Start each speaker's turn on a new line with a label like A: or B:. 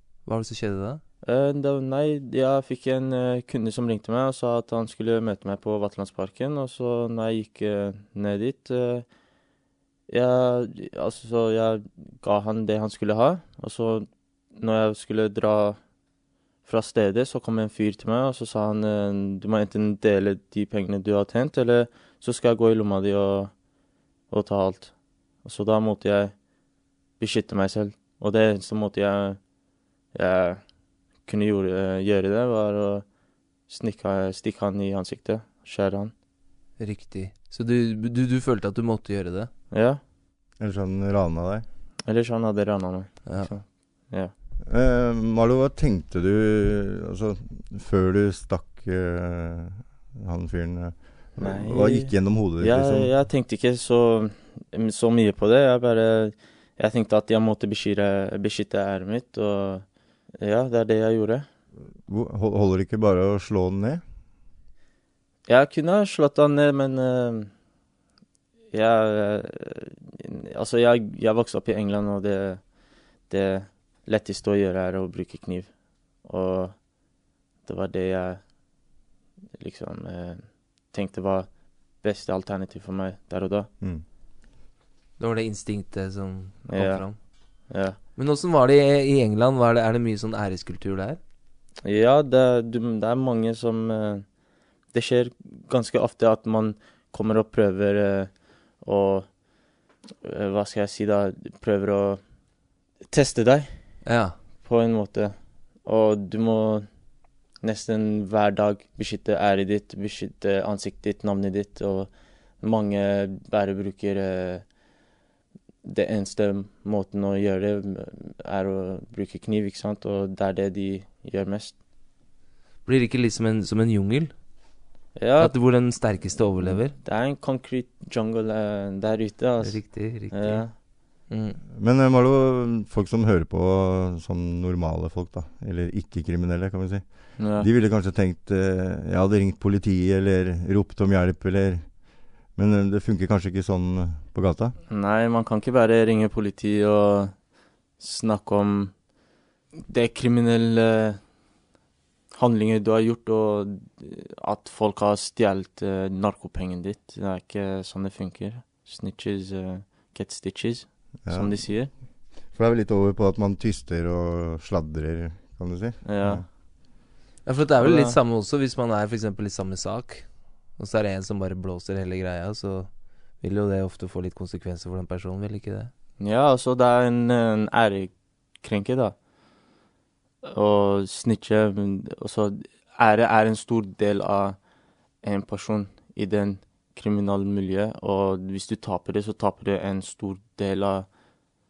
A: Hva var det som skjedde da?
B: Eh, da, nei, jeg fikk en eh, kunde som ringte meg og sa at han skulle møte meg på Vatlandsparken, og så når jeg gikk eh, ned dit Jeg, altså, jeg ga han det han skulle ha, og så når jeg skulle dra fra stedet, så kom en fyr til meg, og så sa han du må enten dele de pengene du har tjent, eller så skal jeg gå i lomma di og, og ta alt. Og så da måtte jeg beskytte meg selv. Og det eneste måte jeg, jeg kunne gjøre, gjøre det, var å snikke, stikke han i ansiktet. Skjære han.
A: Riktig. Så du, du, du følte at du måtte gjøre det?
B: Ja.
C: Ellers hadde han rana deg.
B: Ellers han hadde rana meg.
A: Ja.
B: Så, ja.
C: Eh, Marlo, hva tenkte du altså, før du stakk eh, han fyren? eh,
B: Nei.
C: Hva gikk gjennom hodet ditt?
B: Jeg,
C: liksom?
B: jeg tenkte ikke så, så mye på det. Jeg bare Jeg tenkte at jeg måtte beskytte, beskytte æret mitt, og ja, det er det jeg gjorde.
C: Holder det ikke bare å slå den ned?
B: Jeg kunne ha slått han ned, men uh, jeg uh, Altså, jeg, jeg vokste opp i England, og det, det letteste å gjøre er å bruke kniv. Og det var det jeg liksom uh, tenkte var beste alternativ for meg der og da.
C: Mm.
A: Det var det instinktet som kom
B: Ja.
A: fram.
B: Ja.
A: Men åssen var det i, England? Var det, er det mye sånn æreskultur der?
B: Ja, det, det er mange som eh, Det skjer ganske ofte at man kommer og prøver eh, å eh, Hva skal jeg si, da? Prøver å teste deg
A: Ja.
B: på en måte. Og du må nesten hver dag beskytte æret ditt, beskytte ansiktet ditt, navnet ditt, og mange bare bruker Det eneste måten å gjøre det, er å bruke kniv, ikke sant, og det er det de gjør mest.
A: Blir det ikke litt som en, som en jungel?
B: Ja,
A: At, hvor den sterkeste overlever?
B: det er en concrete jungle eh, der ute, altså.
A: Riktig, riktig.
B: Ja.
A: Mm.
C: Men eh, Marlo, folk som hører på som normale folk, da, eller ikke-kriminelle, kan vi si,
B: Ja.
C: de ville kanskje tenkt eh, jeg hadde ringt politiet eller ropt om hjelp, eller Men eh, det funker kanskje ikke sånn eh, på gata?
B: Nei, man kan ikke bare ringe politiet og snakke om det kriminelle handlinger du har gjort, og at folk har stjålet uh, narkopengene ditt. Det er ikke sånn det funker. Snitches uh, get stitches,
C: Ja.
B: som de sier.
C: For det er vel litt over på at man tyster og sladrer, kan du si.
B: Ja.
A: Ja, for det er vel litt samme også hvis man er f.eks. i samme sak, og så er det en som bare blåser hele greia, så vil jo det ofte få litt konsekvenser for den personen, vil ikke det?
B: Ja, altså det er en, en ærekrenke, da. Å snitche Altså Ære er en stor del av en person i den kriminelle miljøet, og hvis du taper det, så taper du en stor del av